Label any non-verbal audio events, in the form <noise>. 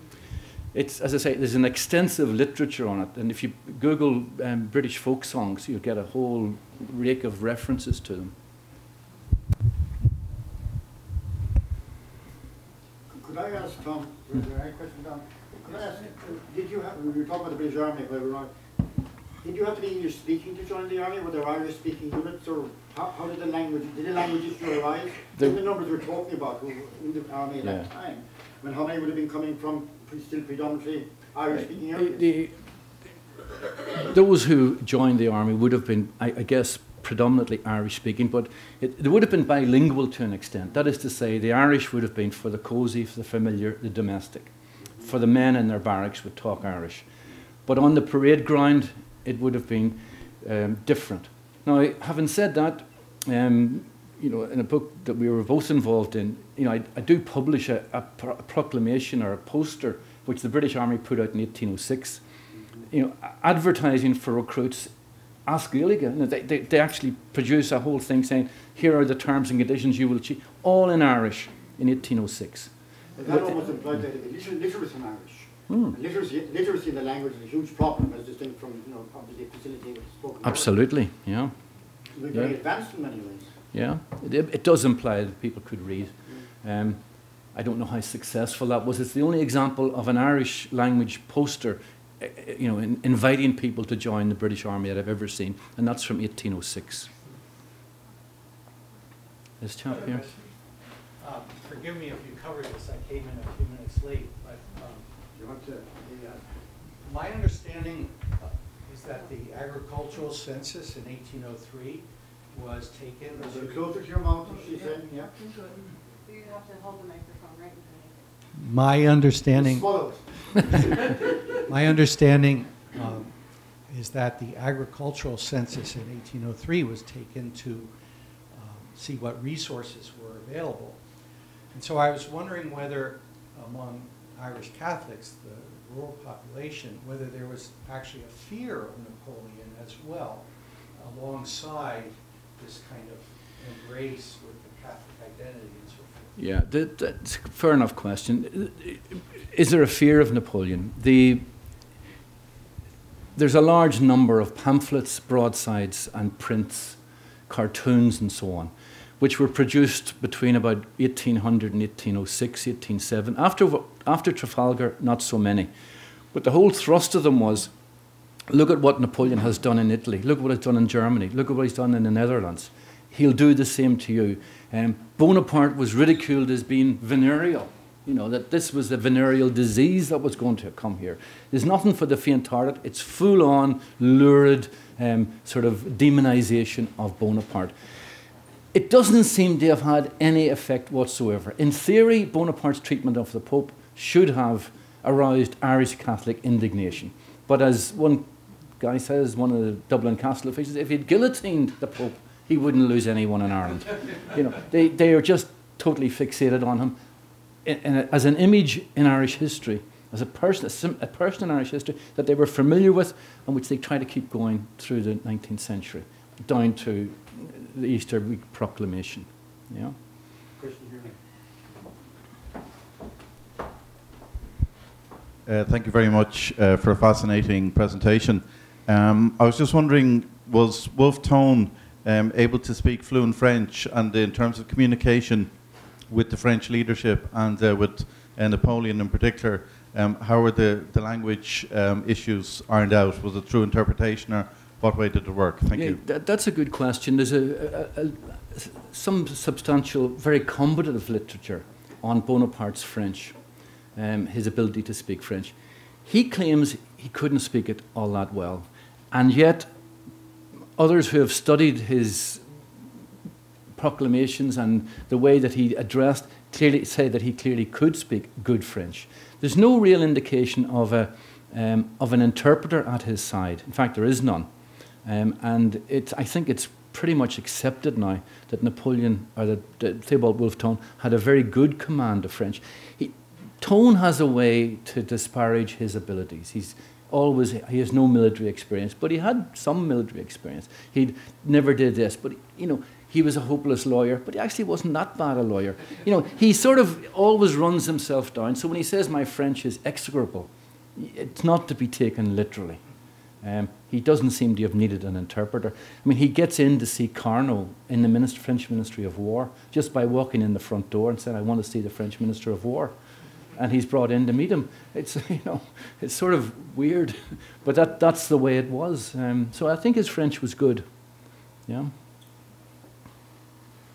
It's, as I say, there's an extensive literature on it, and if you Google um, British folk songs, you'll get a whole rake of references to them. Could I ask Tom, is there any question, Tom? Could I ask, did you have, we were talking about the British Army, were wrong, did you have to be English speaking to join the army? Were there Irish speaking units, or how, how did the language, did the language issue arise? The- the numbers we're talking about who were in the army at that time, I mean, how many would have been coming from still predominantly Irish speaking areas? The- those who joined the army would have been, I, I guess, predominantly Irish speaking, but it, they would have been bilingual to an extent. That is to say, the Irish would have been for the cosy, for the familiar, the domestic. For the men in their barracks would talk Irish. But on the parade ground, it would have been um, different. Now, having said that, um, you know, in a book that we were both involved in, you know, I, I do publish a, a, pro- a proclamation or a poster which the British Army put out in 1806, you know, advertising for recruits. Ask Gaelic. You know, They, they, they actually produce a whole thing saying, here are the terms and conditions you will achieve, all in Irish in 1806. But that almost implied that it- liter- literacy in Irish. Hmm. Literacy, literacy in the language is a huge problem, as distinct from, you know, obviously facility spoken. Absolutely, yeah. We're very Yeah. advanced in many ways. Yeah, it, it does imply that people could read. Um, I don't know how successful that was. It's the only example of an Irish language poster, eh, eh, you know, in, inviting people to join the British Army that I've ever seen, and that's from 1806. This chap here. Um, Forgive me if you covered this, I came in a few minutes late, but um, You want to, my understanding uh, is that the agricultural census in 1803 was taken a little to... closer to your mouth, she's saying, yeah. You have to hold the microphone right in front of My understanding, Swallow it. <laughs> my understanding um, is that the agricultural census in 1803 was taken to um, see what resources were available. And so I was wondering whether among Irish Catholics, the rural population, whether there was actually a fear of Napoleon as well, alongside this kind of embrace with the Catholic identity and so forth. Yeah, that, that's a fair enough question. Is there a fear of Napoleon? The, there's a large number of pamphlets, broadsides, and prints, cartoons, and so on, which were produced between about 1800 and 1806, 1807. After, after Trafalgar, not so many. But the whole thrust of them was look at what Napoleon has done in Italy, look at what he's done in Germany, look at what he's done in the Netherlands. He'll do the same to you. Um, Bonaparte was ridiculed as being venereal, you know, that this was a venereal disease that was going to come here. There's nothing for the faint-hearted. It's full-on, lurid, um, sort of demonization of Bonaparte. It doesn't seem to have had any effect whatsoever. In theory, Bonaparte's treatment of the Pope should have aroused Irish Catholic indignation. But as one guy says, one of the Dublin Castle officials, if he'd guillotined the Pope, he wouldn't lose anyone in Ireland. <laughs> you know, they, they are just totally fixated on him. In, in a, as an image in Irish history, as a person, a, a person in Irish history that they were familiar with and which they try to keep going through the 19th century, down to the Easter week proclamation. Yeah. Uh, thank you very much uh, for a fascinating presentation. Um, I was just wondering, was Wolfe Tone um, able to speak fluent French, and in terms of communication with the French leadership and uh, with uh, Napoleon in particular, um, how were the, the language um, issues ironed out? Was it through interpretation, or what way did it work? Thank yeah, you. That, that's a good question. There's a, a, a, some substantial, very combative literature on Bonaparte's French, um, his ability to speak French. He claims he couldn't speak it all that well, and yet others who have studied his proclamations and the way that he addressed clearly say that he clearly could speak good French. There's no real indication of, a, um, of an interpreter at his side. In fact, there is none. Um, and it, I think it's pretty much accepted now that Napoleon, or that, that Theobald Wolfe Tone, had a very good command of French. He, Tone has a way to disparage his abilities. He's always, he has no military experience, but he had some military experience. He never did this, but, you know, he was a hopeless lawyer, but he actually wasn't that bad a lawyer. You know, he sort of always runs himself down. So when he says my French is execrable, it's not to be taken literally. Um, he doesn't seem to have needed an interpreter. I mean, he gets in to see Carnot in the French Ministry of War just by walking in the front door and saying, I want to see the French Minister of War. And he's brought in to meet him. It's, <laughs> you know, it's sort of weird, <laughs> but that, that's the way it was. Um, so I think his French was good. Yeah.